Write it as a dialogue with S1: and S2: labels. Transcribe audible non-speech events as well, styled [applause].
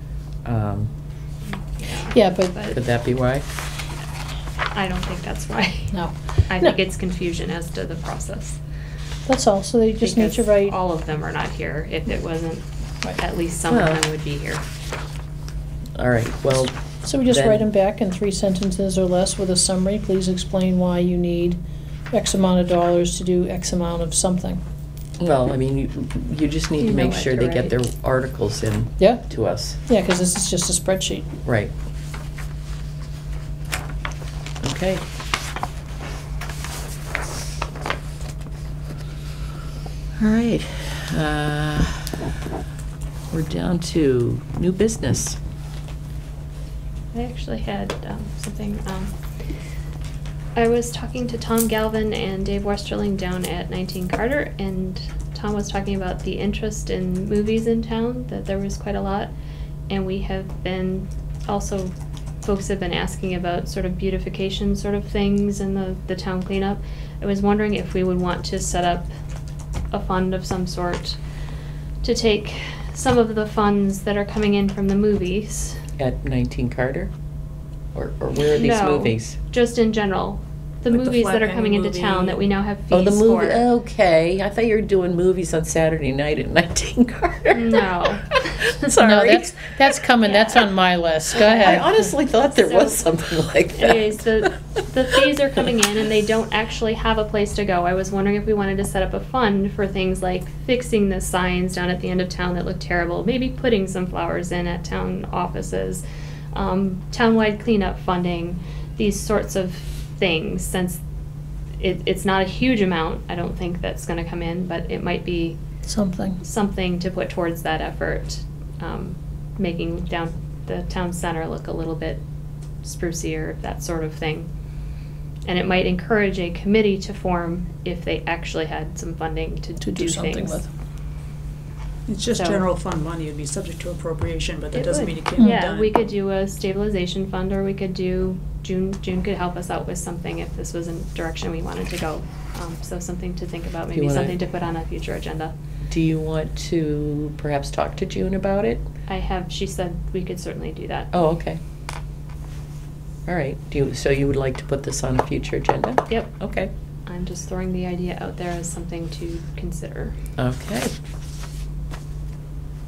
S1: Um,
S2: Yeah, but-
S1: Could that be why?
S3: I don't think that's why.
S2: No.
S3: I
S2: No.
S3: think it's confusion as to the process.
S2: That's all, so they just need to
S3: because
S2: write.
S3: All of them are not here. If it wasn't,
S2: Right.
S3: at least some of
S1: Well-
S3: them would be here.
S1: All right, well.
S2: So we just
S1: then-
S2: write them back in three sentences or less with a summary, please explain why you need X amount of dollars to do X amount of something.
S1: Well, I mean, you, you just need
S3: You
S1: to
S3: know
S1: make
S3: what
S1: sure
S3: to
S1: they get their
S3: write.
S1: articles in
S2: Yeah,
S1: to us,
S2: yeah, because this is just a spreadsheet.
S1: right? Okay, all right. uh, We're down to new business.
S3: I actually had um, something. Um, I was talking to Tom Galvin and Dave Westerling down at 19 Carter, and Tom was talking about the interest in movies in town, that there was quite a lot. And we have been also, folks have been asking about sort of beautification sort of things and the, the town cleanup. I was wondering if we would want to set up a fund of some sort to take some of the funds that are coming in from the movies
S1: At 19 Carter? Or, or where are these
S3: No.
S1: movies?
S3: just in general, the
S4: Like the
S3: movies that are
S4: Flatpenny
S3: coming into
S4: movie.
S3: town that we now have fees
S1: Oh, the movie.
S3: for.
S1: Okay, I thought you were doing movies on Saturday night at [laughs] 19 Carter. [laughs]
S3: No.
S1: sorry.
S2: No, that's, that's coming, that's on my list, go
S1: I
S2: ahead.
S1: honestly thought there was
S3: So-
S1: something like that.
S3: Anyways, the the fees are coming in and they don't actually have a place to go. I was wondering if we wanted to set up a fund for things like fixing the signs down at the end of town that look terrible, maybe putting some flowers in at town offices, um, townwide cleanup funding, these sorts of things. Since it, it's not a huge amount, I don't think that's going to come in, but it might be
S2: Something.
S3: something to put towards that effort, um, making down the town center look a little bit sprucier, that sort of thing. And it might encourage a committee to form if they actually had some funding to,
S2: To do something
S3: things.
S2: with.
S4: It's just
S3: So-
S4: general fund money, it'd be subject to appropriation, but that
S3: It
S4: doesn't
S3: would.
S4: mean it can't be
S3: Yeah,
S4: done.
S3: we could do a stabilization fund, or we could do, June, June could help us out with something if this was a direction we wanted to go. Um, so something to think about,
S1: Do you
S3: maybe
S1: wanna-
S3: something to put on a future agenda.
S1: Do you want to perhaps talk to June about it?
S3: I have, she said we could certainly do that.
S1: Oh, okay. All right, do you, so you would like to put this on a future agenda?
S3: Yep.
S1: Okay,
S3: I'm just throwing the idea out there as something to consider.
S1: okay. Uh,